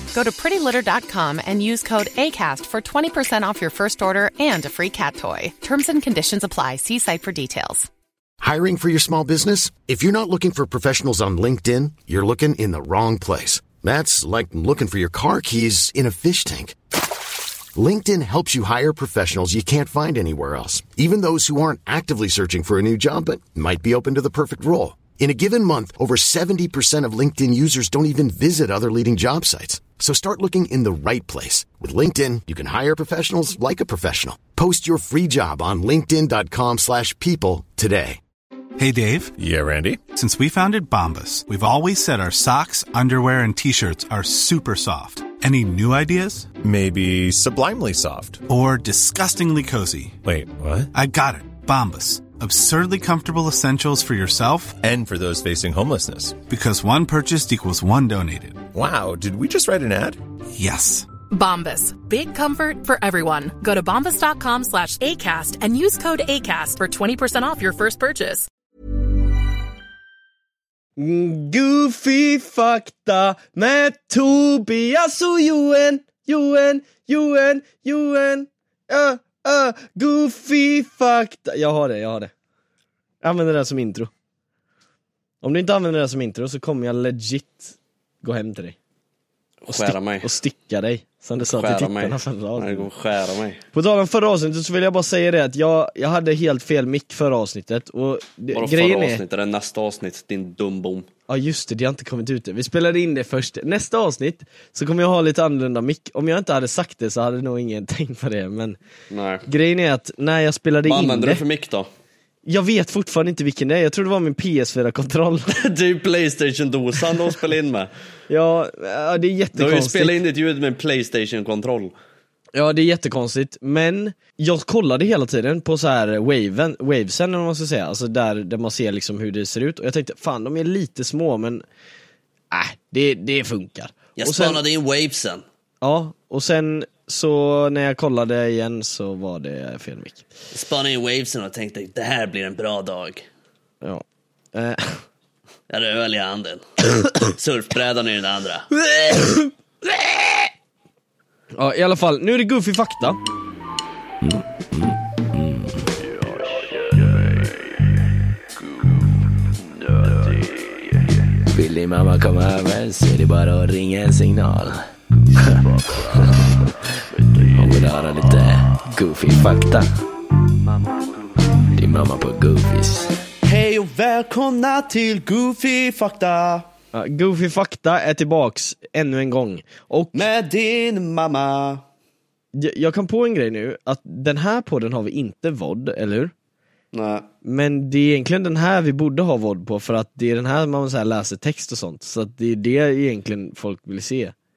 Go to prettylitter.com and use code ACAST for 20% off your first order and a free cat toy. Terms and conditions apply. See site for details. Hiring for your small business? If you're not looking for professionals on LinkedIn, you're looking in the wrong place. That's like looking for your car keys in a fish tank. LinkedIn helps you hire professionals you can't find anywhere else, even those who aren't actively searching for a new job but might be open to the perfect role. In a given month, over 70% of LinkedIn users don't even visit other leading job sites. So start looking in the right place. With LinkedIn, you can hire professionals like a professional. Post your free job on linkedin.com slash people today. Hey, Dave. Yeah, Randy. Since we founded Bombus, we've always said our socks, underwear, and T-shirts are super soft. Any new ideas? Maybe sublimely soft. Or disgustingly cozy. Wait, what? I got it. Bombus. Absurdly comfortable essentials for yourself And for those facing homelessness. because one purchased equals one donated. Wow, did we just write an ad? Yes. Bombas. Big comfort for everyone. Go to bombas.com slash ACAST and use code ACAST for 20% off your first purchase. Goofy fakta med Tobias och Johan, Johan, Johan, Johan. Uh, uh, goofy fakta. Jag har det, jag har det. Jag använder det här som intro. Om du inte använder det här som intro så kommer jag legit gå hem till dig. Och, Skära stick- mig. och sticka dig. Sen du sa till Skära mig. tittarna förra Nej, det avsnittet. går att skära mig. På tal om förra avsnittet så vill jag bara säga det att jag, jag hade helt fel mick förra avsnittet. Och det, Vadå grejen förra är... avsnittet? Det är nästa avsnitt, din dumbom. Ja just det, det har inte kommit ut än. Vi spelade in det först. Nästa avsnitt så kommer jag ha lite annorlunda mick. Om jag inte hade sagt det så hade nog ingen tänkt på det men Nej. Grejen är att när jag spelade Vad in använder det, du för mick då? jag vet fortfarande inte vilken det är. Jag tror det var min PS4-kontroll. Det är ju Playstation-dosan de spelar in med. ja, ja, det är Du har ju jättekonstigt. spelat in ditt ljud med en Playstation-kontroll. Ja det är jättekonstigt, men jag kollade hela tiden på så här waven, wavesen eller vad man ska säga, alltså där, där man ser liksom hur det ser ut och jag tänkte fan de är lite små men, äh, det, det funkar. Jag Och sen- spanade in wavesen. Ja, och sen så när jag kollade igen så var det fel mick. Jag spanade in wavesen och tänkte det här blir en bra dag. Ja. Eh, Jag hade öl i handen. Surfbrädan i den andra. ja, i alla fall, nu är det Goofy fakta. Vill din mamma komma över så är det bara att ringa en signal. Hon vill höra lite goofy fakta. Din mamma på goofies. Hej och välkomna till Goofy Fakta Ja, goofy fakta är tillbaks ännu en gång. Och med din mamma. jag- jag kom på en grej nu, att den här podden har vi inte VOD, eller hur? Nej. Men det är egentligen den här vi borde ha våld på för att det är den här man så här läser text och sånt. Så att det är det egentligen folk vill se.